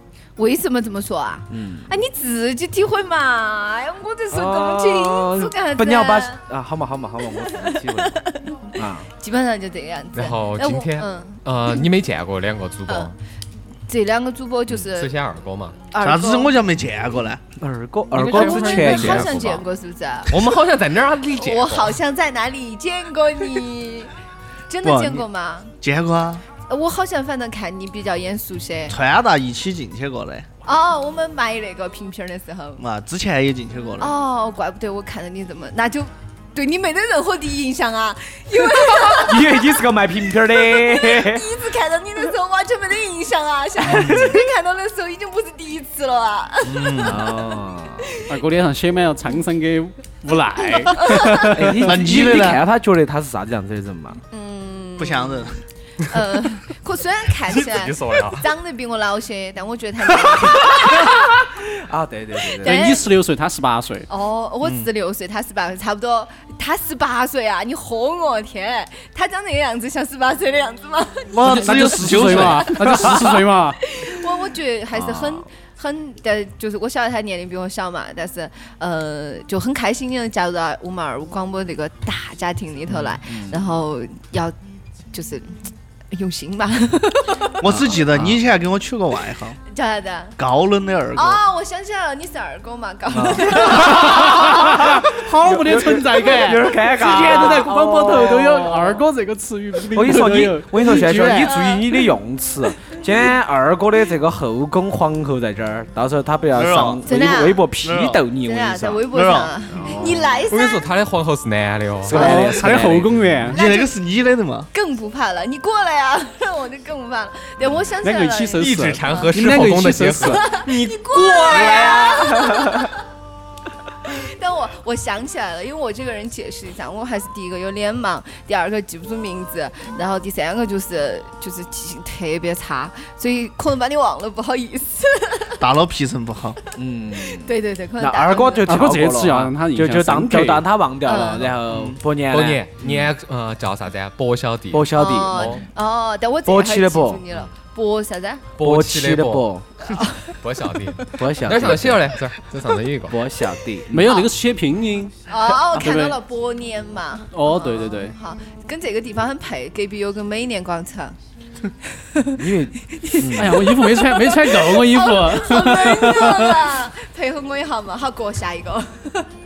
为什么这么说啊？嗯，啊，你自己体会嘛。哎呀，我这是动情哦质感。不，你要把啊，好嘛好嘛好嘛，我自己体 会啊。基本上就这个样子。然后那我今天嗯，呃，你没见过两个主播嗯，这两个主播就首是先二哥嘛，二啥哥子我就没见过呢？二哥你二们哥这之会儿啊前应该好见过像见吧？过，是不是啊？我们好像在哪儿里见我过。好像在哪里见过你，真的哇见你过吗？见过啊，呃我好像反正看你比较眼熟些。川大一起进去过的，哦，我们买那个瓶瓶儿的时候，嘛，之前也进去过的。哦，怪不得我看到你这么，那就对你没得任何第一印象啊！因为以为你是个卖瓶瓶儿 的，第一次看到你的时候完全没得印象 啊，现在今天看到的时候已经不是第一次了啊！哦二哥脸啊上写满了沧桑跟无 奈，哎你那你你的呢看他觉得他是啥子样子的人嘛？不像人，呃，可虽然看你起自来己说的啊。长得比我老些，但我觉得他 年龄啊，对对对对，对哎你十六岁，他十八岁，哦，我十六岁，他十八岁，差不多，他十八岁啊！你喝我天，他长那个样子像十八岁的样子吗？哦我只那有就十十九岁岁，嘛，那就四十岁嘛。 我我觉得还是很、很的，就是我晓得他年龄比我小嘛，但是呃，就很开心的加入到我们二五广播这个大家庭里头来，然后要就是用心吧，我只记啊得你以前还给我取过外号叫啥子啊？哦“高冷的二哥哦，我想起来了，你是二狗嘛，搞的。好没得存在感，有点尴尬哦之前都在广播头都有“二哥”这个词语，我跟你说，你我跟你说，轩居轩，然你注意你的用词。今天二哥的这个后宫皇后在这儿，到时候他不要上微真的啊微博批斗你，我跟真的啊你在说。微博上， 你来我跟你噻说，，他的皇后是男的哦，是吧哦他的后宫园你那个是你的的 嘛？更不怕了，你过来呀， 我就更不怕了。对，我想起两来个一起了，收一拾直，缠和你是们两后个一宫的起结收拾合。，你过来呀。 但我我想起来了，因为我这个人解释一下，我还是第一个有脸盲，第二个记不住名字，然后第三个就是就是记性特别差，所以可能把你忘了，不好意思。大脑皮层不好，嗯，对对对，可能那大二哥就二跳哥过这了次要让他印就象就当深刻就当他忘掉了，嗯然后伯年呢伯年年呃叫啥子啊？伯小弟，伯小弟，哦哦，但我这勃个起还是的记住勃你了，博啥子？伯起的的伯，伯，伯小弟，伯小哪哎儿上头写弟，了嘞？这儿这上头有一 个。伯小弟，没有那个是写拼音。哦，我看啊对到了波年嘛。哦，对对 对，好，跟这个地方很配，隔壁有个美年广场。因为哎呀，我衣服没穿，没穿够，我衣服。哦好冷啊！ 配合我一下嘛，好过下一个。